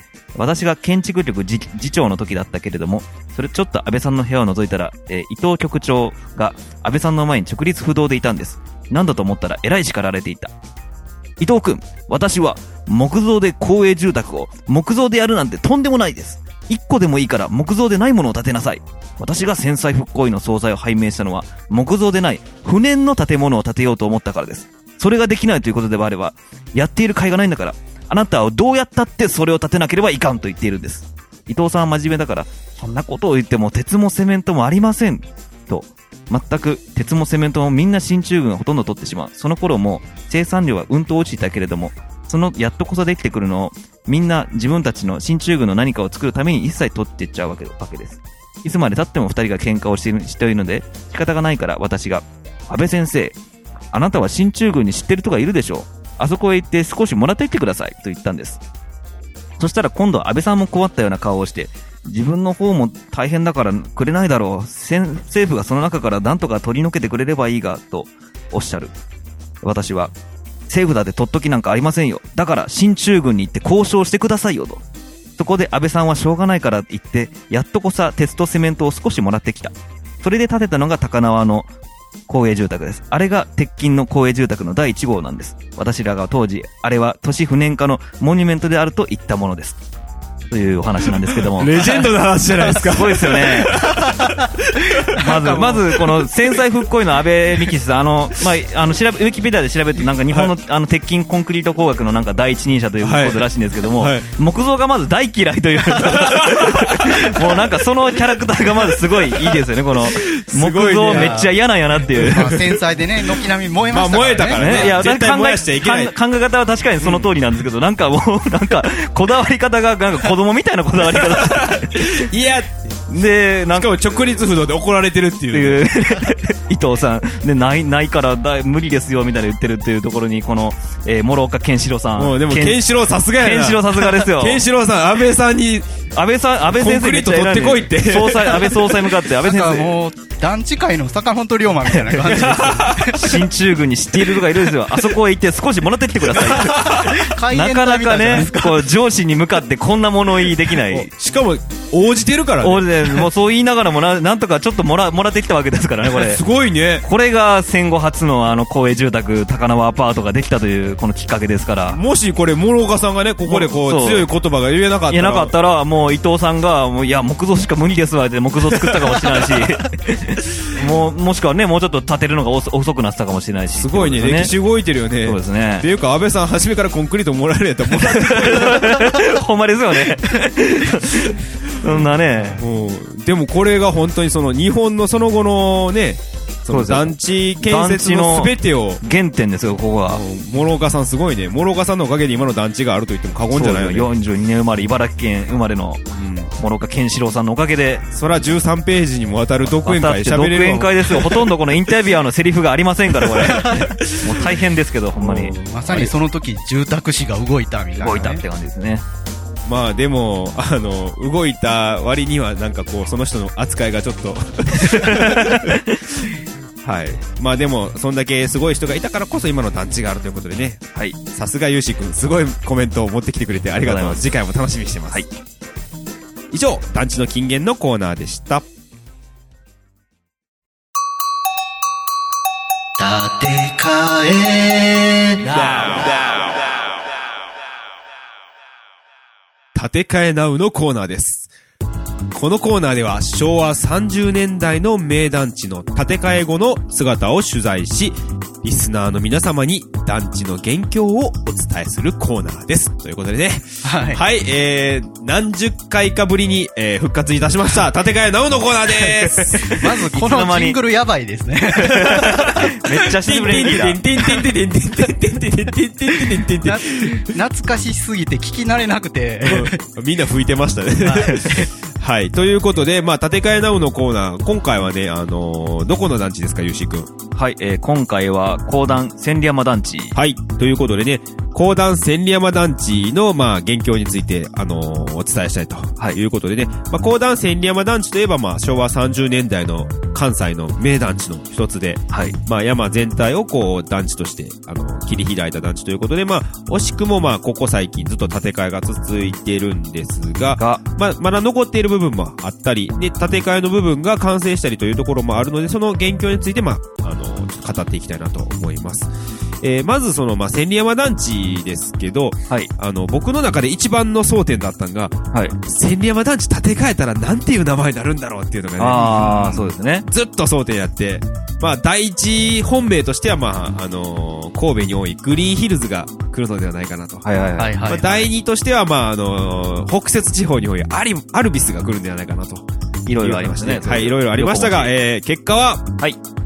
私が建築力次次長の時だったけれども、それちょっと安倍さんの部屋を覗いたら、えー伊藤局長が安倍さんの前に直立不動でいたんです。何だと思ったらえらい叱られていた。伊藤君、私は木造で公営住宅を木造でやるなんてとんでもないです。一個でもいいから木造でないものを建てなさい。私が戦災復興医の総裁を拝命したのは、木造でない不燃の建物を建てようと思ったからです。それができないということではあれば、やっている甲斐がないんだから、あなたはどうやったってそれを建てなければいかんと言っているんです。伊藤さんは真面目だから、そんなことを言っても鉄もセメントもありません。と、全く鉄もセメントもみんな進駐軍がほとんど取ってしまう。その頃も生産量はうんと落ちていたけれども、そのやっとこそできてくるのを、みんな自分たちの進駐軍の何かを作るために一切取っていっちゃうわけわけです。いつまで経っても二人が喧嘩をしているしているので、仕方がないから私が、安倍先生、あなたは進駐軍に知ってる人がいるでしょう。あそこへ行って少しもらってきてください。と言ったんです。そしたら今度は安倍さんも困ったような顔をして、自分の方も大変だからくれないだろう。せん政府がその中からなんとか取り除けてくれればいいが、とおっしゃる。私は、政府だって取っときなんかありませんよ。だから、進駐軍に行って交渉してくださいよ、と。そこで安倍さんはしょうがないから言って、やっとこさ鉄とセメントを少しもらってきた。それで建てたのが高輪の公営住宅です。あれが鉄筋の公営住宅の第1号なんです。私らが当時、あれは都市不燃化のモニュメントであると言ったものです。というお話なんですけ ども。レジェンドの話じゃないですか。すごいですよね。まず、まず、この、戦災復興医の安倍幹久さん、あの、まあ、あの、調べ、ウィキペディアで調べると、なんか日本の、あの、鉄筋コンクリート工学のなんか第一人者ということらしいんですけども、はいはい木造がまず大嫌い という、もうなんかそのキャラクターがまずすごいいいですよね、この、ごいね木造めっちゃ嫌なんやなっていう。まあ、繊細でね、軒並み燃えましまたから、ね。あ燃えたからねね、いや、絶対考え燃やしちゃいけない考え考え方は確かにその通りなんですけど、なんかもう、なんか、こだわり方が、なんか子供みたいなこだわり方し ていや、しで、なんかかも直立不動で怒られてるってっていう。いう 伊藤さんでないないからだ無理ですよみたいな言ってるっていうところにこの、えー、諸岡健志郎さんもうでも、健ケンシロウさすがやな。健志郎さすがですよケンシロウさん、安倍さんに、安倍さん安倍先生コンクリート取ってこいってめちゃ偉のに総裁安倍総裁向かって安倍なんか先もう、団地界の坂本龍馬みたいな感じです。生進駐軍に知っている人がいるんですよあそこへ行って少しもらってきてください海な援隊かみたなかいじゃいでねすこう上司に向かってこんな物言いで きないしかも、応じてるからね。俺ねもうそう言いながらもななんとかちょっともらもらってきたわけですから ねこれすごいね。これが戦後初のあの公営住宅高輪アパートができたというこのきっかけですからもしこれ、諸岡さんがね、ここでこう、そう強い言葉が言えなかったら。いやなかったら、もう伊藤さんが、もういや、木造しか無理ですわって、木造作ったかもしれないし、 もうもしくはね、もうちょっと建てるのが遅遅くなってたかもしれないし、すごいね、ってことで歴す史動いてるよね。そうですっねて、いうか、安倍さん、初めからコンクリートもらえるやったらもらって ほんまですよね、そんなね、うんでもこれが本当にその、日本のその後のね、そのそうです団地建設の団地の全てを、原点ですよ、ここは。うん諸岡さんすごいね。諸岡さんのおかげで今の団地があると言っても過言じゃないよね。 42年生まれ、茨城県生まれのうん諸岡健志郎さんのおかげで、そら13ページにもわたる独演当た会って喋独れる演わ会ですよ、ほとんどこのインタビュアーのセリフがありませんから、こ れ、もう大変ですけど、ほんまにまさにその時、住宅市が動いたみたいな、ね。動いたって感じですね。まあでも、あの、動いた割にはなんかこう、その人の扱いがちょっ と。はい。まあでも、そんだけすごい人がいたからこそ今の団地があるということでね。はいさすがゆうしくん、すごいコメントを持ってきてくれてありがとう。ありがとうございます次回も楽しみにしてます。はい以上、団地の金言のコーナーでした。建て替え建て替えナウのコーナーです。このコーナーでは昭和30年代の名団地の建て替え後の姿を取材し、リスナーの皆様に団地の現況をお伝えするコーナーです。ということでね。はい。はい、えー、何十回かぶりに、えー復活いたしました。建て替えナウのコーナーです。まず、こいつのの間にジングルやばいですね。めっちゃ久しぶりに聞いたな懐かしすぎて聞き慣れなくて。うん みんな吹いてましたね。はい。ということで、まあ、建て替えナウのコーナー、今回はね、あのーどこの団地ですか、ゆうしーくん。はい、えー今回は、講談千里山団地。はい。ということでね、高段千里山団地の、まあ、現況について、あのーお伝えしたいと。はいいうことでね、まあ、高段千里山団地といえば、まあ、昭和30年代の関西の名団地の一つで、はい。まあ、山全体をこう団地としてあの切り開いた団地ということで、まあ、惜しくもまあここ最近ずっと建て替えが続いているんですが、が、まあ、まだ残っている部分もあったり、で、建て替えの部分が完成したりというところもあるので、その現況について、まあ、あの、ちょっと語っていきたいなと思います。えーまずその、まあ、千里山団地ですけど、はい。あの、僕の中で一番の争点だったのが、はい。千里山団地建て替えたらなんていう名前になるんだろうっていうのがね、ああ、そうですね。ずっと争点やって、まあ、第一本命としては、まあ、あのー神戸に多いグリーンヒルズが来るのではないかなと。はいはいは。はいいはい。まあ、第二としては、まあ、あのー北摂地方に多いアリ、アルビスが来るんではないかなと。いろいろありましたね。はい、いろいろありましたが、えー、結果は、はい。